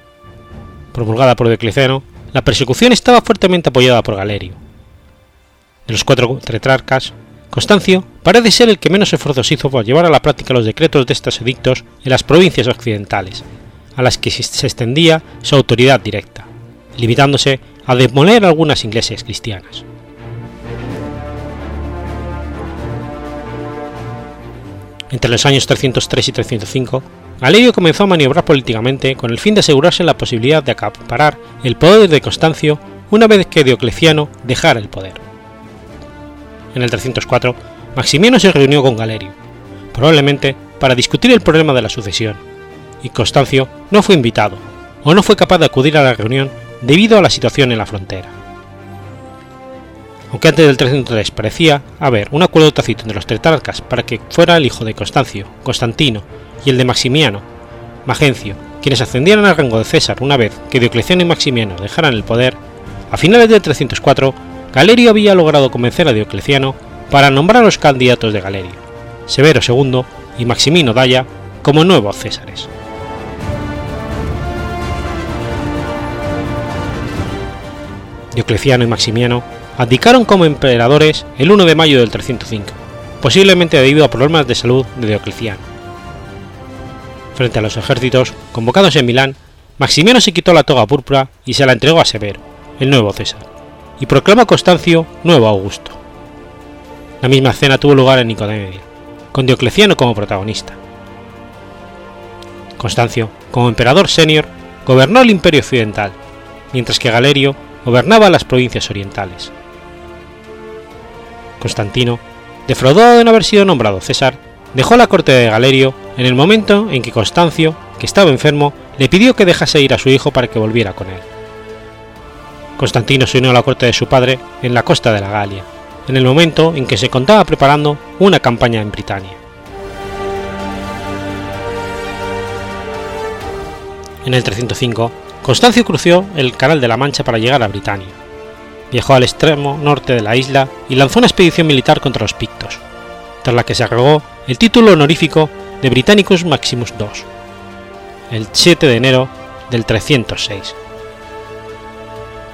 Promulgada por Diocleciano, la persecución estaba fuertemente apoyada por Galerio. De los cuatro tetrarcas, Constancio parece ser el que menos esfuerzos hizo por llevar a la práctica los decretos de estos edictos en las provincias occidentales, a las que se extendía su autoridad directa, limitándose a demoler algunas iglesias cristianas. Entre los años 303 y 305, Galerio comenzó a maniobrar políticamente con el fin de asegurarse la posibilidad de acaparar el poder de Constancio una vez que Diocleciano dejara el poder. En el 304, Maximiano se reunió con Galerio, probablemente para discutir el problema de la sucesión, y Constancio no fue invitado o no fue capaz de acudir a la reunión debido a la situación en la frontera. Aunque antes del 303 parecía haber un acuerdo tácito entre los tetrarcas para que fuera el hijo de Constancio, Constantino, y el de Maximiano, Magencio, quienes ascendieran al rango de César una vez que Diocleciano y Maximiano dejaran el poder, a finales del 304 Galerio había logrado convencer a Diocleciano para nombrar a los candidatos de Galerio, Severo II y Maximino Daya, como nuevos césares. Diocleciano y Maximiano abdicaron como emperadores el 1 de mayo del 305, posiblemente debido a problemas de salud de Diocleciano. Frente a los ejércitos convocados en Milán, Maximiano se quitó la toga púrpura y se la entregó a Severo, el nuevo César, y proclamó a Constancio nuevo Augusto. La misma escena tuvo lugar en Nicomedia, con Diocleciano como protagonista. Constancio, como emperador senior, gobernó el imperio occidental, mientras que Galerio gobernaba las provincias orientales. Constantino, defraudado de no haber sido nombrado César, dejó la corte de Galerio en el momento en que Constancio, que estaba enfermo, le pidió que dejase ir a su hijo para que volviera con él. Constantino se unió a la corte de su padre en la costa de la Galia, en el momento en que se contaba preparando una campaña en Britania. En el 305, Constancio cruzó el Canal de la Mancha para llegar a Britania. Viajó al extremo norte de la isla y lanzó una expedición militar contra los pictos, tras la que se agregó el título honorífico de Britannicus Maximus II, el 7 de enero del 306.